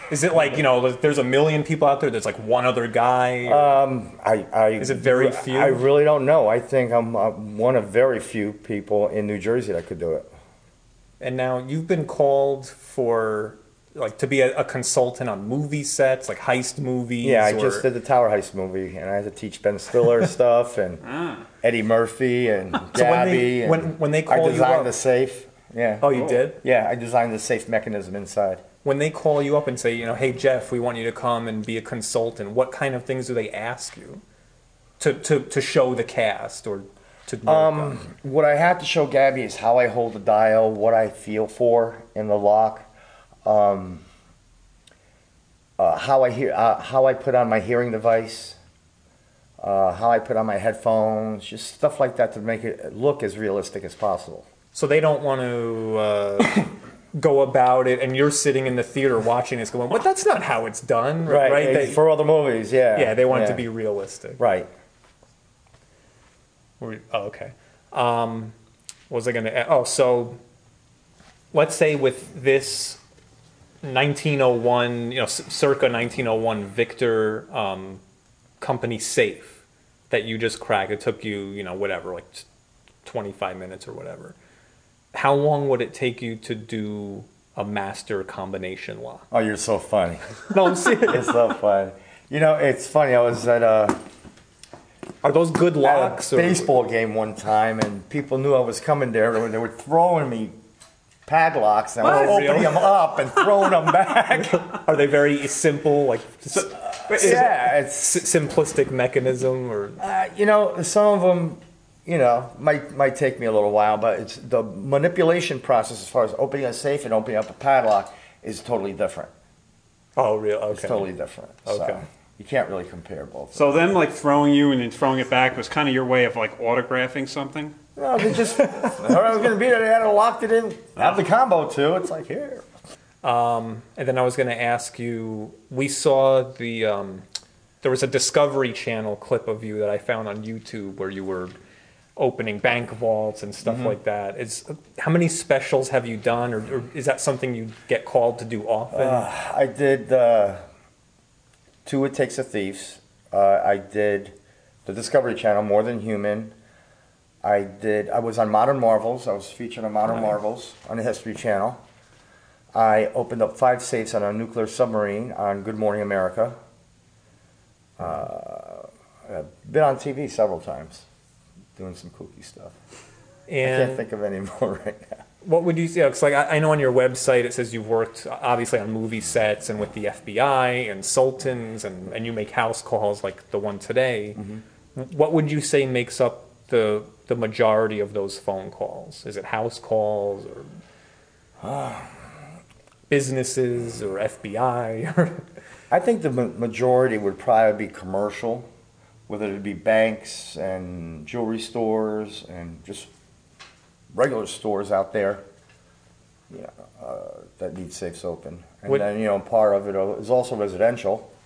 Is it like, you know, there's a million people out there, there's like one other guy? Um, I, I Is it very few? I really don't know. I think I'm uh, one of very few people in New Jersey that could do it. and now you've been called for, like, to be a, a consultant on movie sets, like heist movies. Yeah, I or- just did the Tower Heist movie, and I had to teach Ben Stiller stuff and Eddie Murphy and Gabby. Ah. So when they- and when- when they I call you designed up- the safe. Yeah. Oh, you did? Yeah, I designed the safe mechanism inside. When they call you up and say, you know, hey, Jeff, we want you to come and be a consultant, what kind of things do they ask you to, to, to show the cast or to. work Um, on? What I have to show Gabby is how I hold the dial, what I feel for in the lock, um, uh, how I hear, uh, how I put on my hearing device, uh, how I put on my headphones, just stuff like that to make it look as realistic as possible. So they don't want to uh, go about it, and you're sitting in the theater watching this, going, "Well, that's not how it's done, right?" eh, They, for all the movies, yeah. yeah, they want it to be realistic. right. Right. Oh, okay. Um, what was I going to? Oh, so let's say with this 1901, you know, c- circa 1901 Victor um, company safe that you just cracked. It took you, you know, whatever, like t- 25 minutes or whatever. How long would it take you to do a master combination lock? Oh, you're so funny. No, I'm serious. it's so funny. You know, it's funny. I was at a, Are those good locks? at a or- baseball game one time, and people knew I was coming there, and they were throwing me padlocks, and I was What? opening them up and throwing them back. Are they very simple, like s- yeah, it's s- simplistic mechanism, or uh, you know, some of them, you know, might might take me a little while, but it's the manipulation process as far as opening a safe and opening up a padlock is totally different. oh, real? It's Okay. totally different. Okay. So you can't really compare both. So them like throwing you and then throwing it back was kind of your way of like autographing something. No, they just thought I was gonna be there. They had it locked it in. Have the combo too. It's like here. Um, And then I was going to ask you. We saw the um, there was a Discovery Channel clip of you that I found on YouTube where you were opening bank vaults and stuff like that. Is how many specials have you done, or, or is that something you get called to do often? I did uh, two. It takes a thieves. Uh, I did the Discovery Channel, More Than Human. I did. I was on Modern Marvels. I was featured on Modern Marvels on the History Channel. I opened up five safes on a nuclear submarine on Good Morning America. Uh, I've been on TV several times, doing some kooky stuff. I and can't think of any more right now. What would you say? Because like I, I know on your website it says you've worked obviously on movie sets and with the FBI and Sultans and, and you make house calls like the one today. What would you say makes up the the majority of those phone calls? Is it house calls or businesses or FBI? Or I think the ma- majority would probably be commercial, whether it be banks and jewelry stores and just regular stores out there. You know, uh, that need safes open, and Would- then you know part of it is also residential.